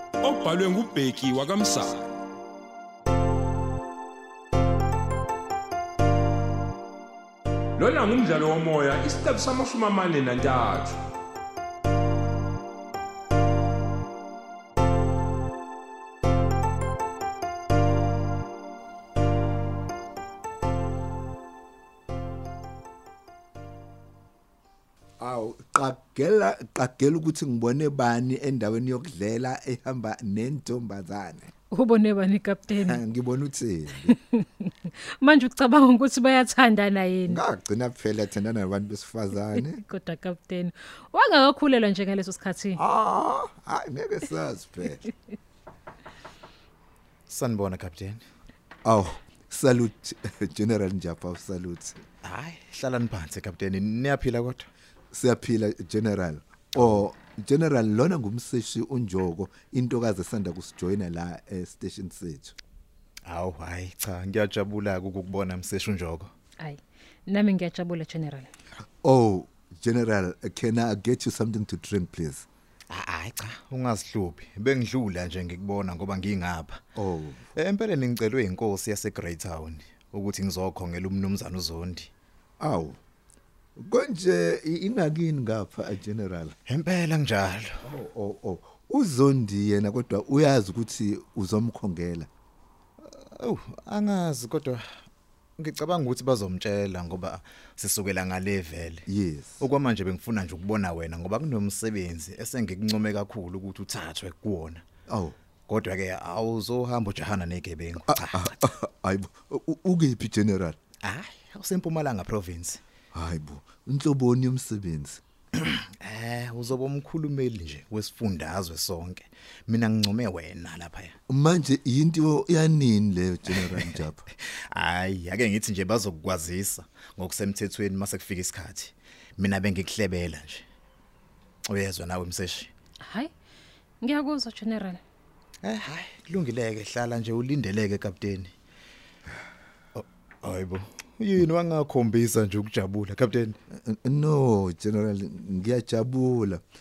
Obhalwe ngubheki wakamsana. Lona ngumdlalo womoya isiqephu samashumi amane nantathu. aw qagela qagela ukuthi ngibone bani endaweni yokudlela ehamba nentombazane ubone bani captain Ah, ngibona uthembi manje ucabanga ukuthi bayathandana yini ngagcina phela ethandana nabantu besifazane kodwa captain wangakakhulelwa nje ngaleso sikhathi ah hayi ngeke sazi phela sanibona captain aw salute general njapa salute hayi hlalani phansi captain niyaphila kodwa siyaphila general o general lona ngumseshi unjoko intokazi esanda kusijoyina la eh, station sethu awu hayi cha ngiyajabula ukukubona mseshu njoko hayi nami ngiyajabula general oh general can i get you something to drink please hayi cha ungazihluphi bengidlula nje ngikubona ngoba ngingapha Eh, oh empeleni ngicelwe inkosi yase Great Town ukuthi ngizokhongela umnumzana uZondi aw konje i- ingakini ngapha a general empela njalo oh oh, oh uzondi yena kodwa uyazi ukuthi uzomkhongela awu angazi kodwa ngicabanga ukuthi bazomtshela ngoba sisukela ngalevele yes okwamanje bengifuna nje ukubona wena ngoba kunomsebenzi esengikuncome kakhulu ukuthi uthathwe kuwona aw kodwa ke awuzohamba ujahana negebengu cha cha, cha Ah, hayibo u- ukuphi general hayi usempumalanga province hayibo inhloboni yomsebenzi eh uzoba umkhulumeli nje wesifundazwe sonke mina ngincome wena lapha manje yinto yanini leyo general njapa hayi ake ngithi nje bazokukwazisa ngokusemthethweni mase kufika isikhathi mina bengikuhlebela nje uyezwa nawe mseshi hayi ngiyakuzwa general eh hayi kulungileke hlala nje ulindeleke captain Oh, hayibo yini wangakhombisa nje ukujabula captain no general ngiyajabula